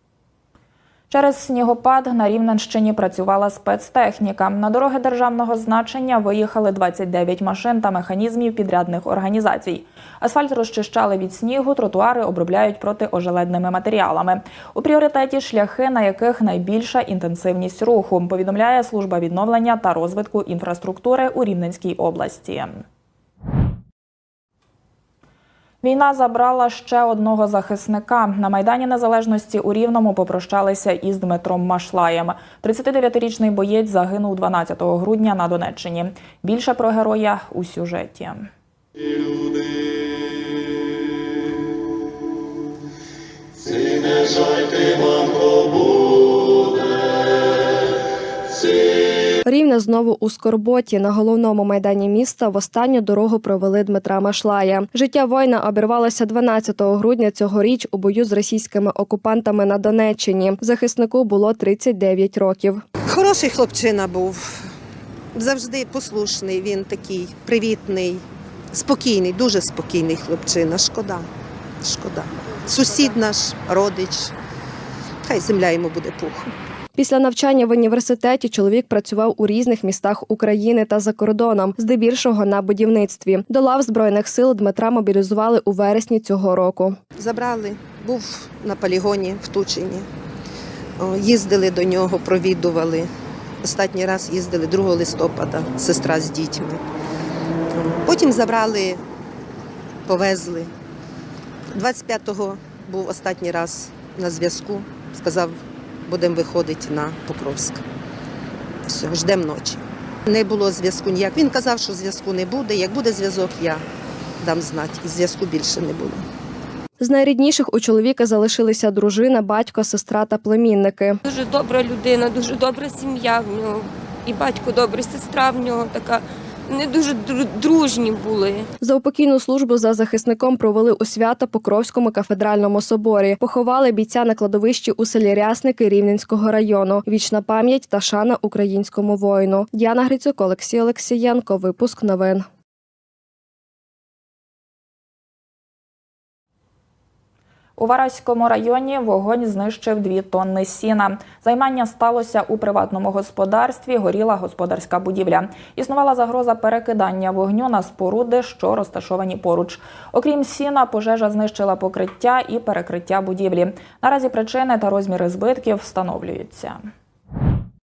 Через снігопад на Рівненщині працювала спецтехніка. На дороги державного значення виїхали 29 машин та механізмів підрядних організацій. Асфальт розчищали від снігу, тротуари обробляють протиожеледними матеріалами. У пріоритеті шляхи, на яких найбільша інтенсивність руху, повідомляє служба відновлення та розвитку інфраструктури у Рівненській області. Війна забрала ще одного захисника. На Майдані Незалежності у Рівному попрощалися із Дмитром Машлаєм. 39-річний боєць загинув 12 грудня на Донеччині. Більше про героя у сюжеті. Не Рівне знову у скорботі на головному майдані міста в останню дорогу провели Дмитра Машлая. Життя воїна обірвалося 12 грудня цьогоріч у бою з російськими окупантами на Донеччині. Захиснику було 39 років. Хороший хлопчина був, завжди послушний. Він такий привітний, спокійний, дуже спокійний хлопчина. Шкода, шкода. Сусід наш, родич. Хай земля йому буде пухом. Після навчання в університеті чоловік працював у різних містах України та за кордоном, здебільшого на будівництві. До лав збройних сил Дмитра мобілізували у вересні цього року. Забрали, був на полігоні в Тучині. Їздили до нього, провідували. Останній раз їздили 2 листопада, сестра з дітьми. Потім забрали, повезли. 25-го був останній раз на зв'язку. Сказав, будемо виходити на Покровськ. Все, ждемо ночі. Не було зв'язку ніяк. Він казав, що зв'язку не буде. Як буде зв'язок, я дам знати. І зв'язку більше не було. З найрідніших у чоловіка залишилися дружина, батько, сестра та племінники. Дуже добра людина, дуже добра сім'я в нього. І батько добрий, сестра в нього така. Вони дуже дружні були. Заупокійну службу за захисником провели у свята Покровському кафедральному соборі. Поховали бійця на кладовищі у селі Рясники Рівненського району. Вічна пам'ять та шана українському воїну. Діана Грицюк, Олексій Олексієнко. Випуск новин. У Вараському районі вогонь знищив дві тонни сіна. Займання сталося у приватному господарстві. Горіла господарська будівля. Існувала загроза перекидання вогню на споруди, що розташовані поруч. Окрім сіна, пожежа знищила покриття і перекриття будівлі. Наразі причини та розміри збитків встановлюються.